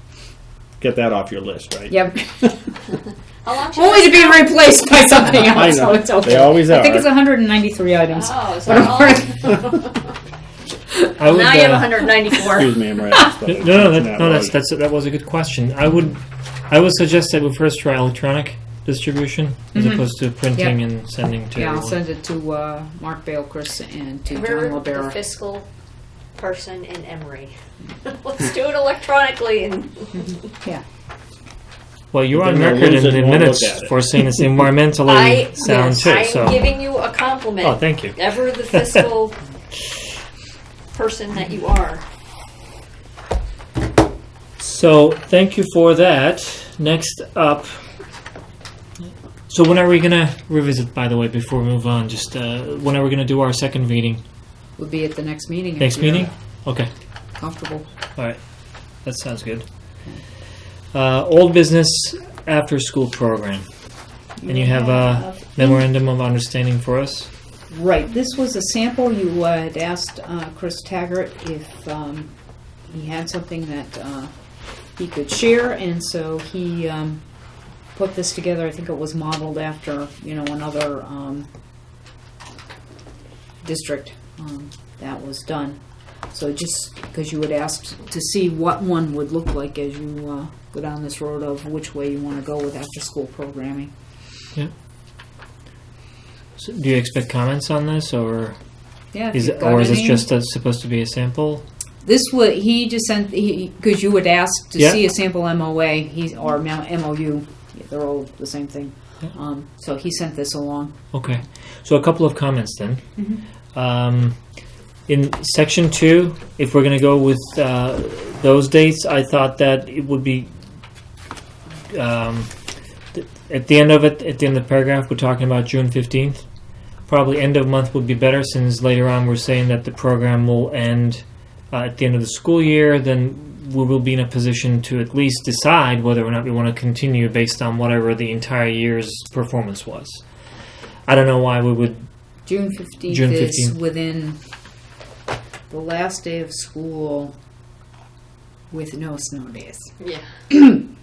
Get that off your list, right? Yep. How long should Only I- to be replaced by something I else. know. So it's okay. They always I think are. it's 193 items. Oh, is that all? I would, Now you have uh, 194. Excuse me, I'm right. No, no, that, no that's, that's that was a good question. I would, I would suggest that we first try electronic distribution as Mm-hmm. opposed to printing and sending to. Yeah, I'll everyone. send it to uh, Mark Bale, Chris, and to John Oh. We're the LaBera. fiscal person in Emory. Let's do it electronically and Yeah. Well, you're Then on they'll record lose in it the and won't look at minutes it. for saying it's environmentally I, sound yes, too. I'm so, giving you a compliment. oh, thank you. Ever the fiscal person that you are. So, thank you for that. Next up. So, when are we gonna revisit? By the way, before we move on, just uh, when are we gonna do our second meeting? We'll be at the next meeting. if Next you're meeting? Okay. Comfortable. All right, that sounds good. Uh, old business after school program. And you have uh, a memorandum of understanding for us? Right, this was a sample. You uh, had asked uh, Chris Taggart if um, he had something that uh, he could share, and so he um, put this together. I think it was modeled after, you know, another um, district um, that was done. So just because you had asked to see what one would look like as you uh, go down this road of which way you want to go with after-school programming. So do you expect comments on this, or Yeah, if is you've it, got or is this any- just a, supposed to be a sample? This would he just sent because you would ask to Yeah. see a sample MOA he or mo- MOU. Yeah, They're all the same thing. Yeah. Um, so he sent this along. Okay, so a couple of comments then. Um, in section two, if we're going to go with uh, those dates, I thought that it would be um, th- at the end of it, at the end of the paragraph, we're talking about June 15th. Probably end of month would be better since later on we're saying that the program will end uh, at the end of the school year. Then we will be in a position to at least decide whether or not we want to continue based on whatever the entire year's performance was. I don't know why we would. June fifteenth June is 15th. within the last day of school with no snow days Yeah.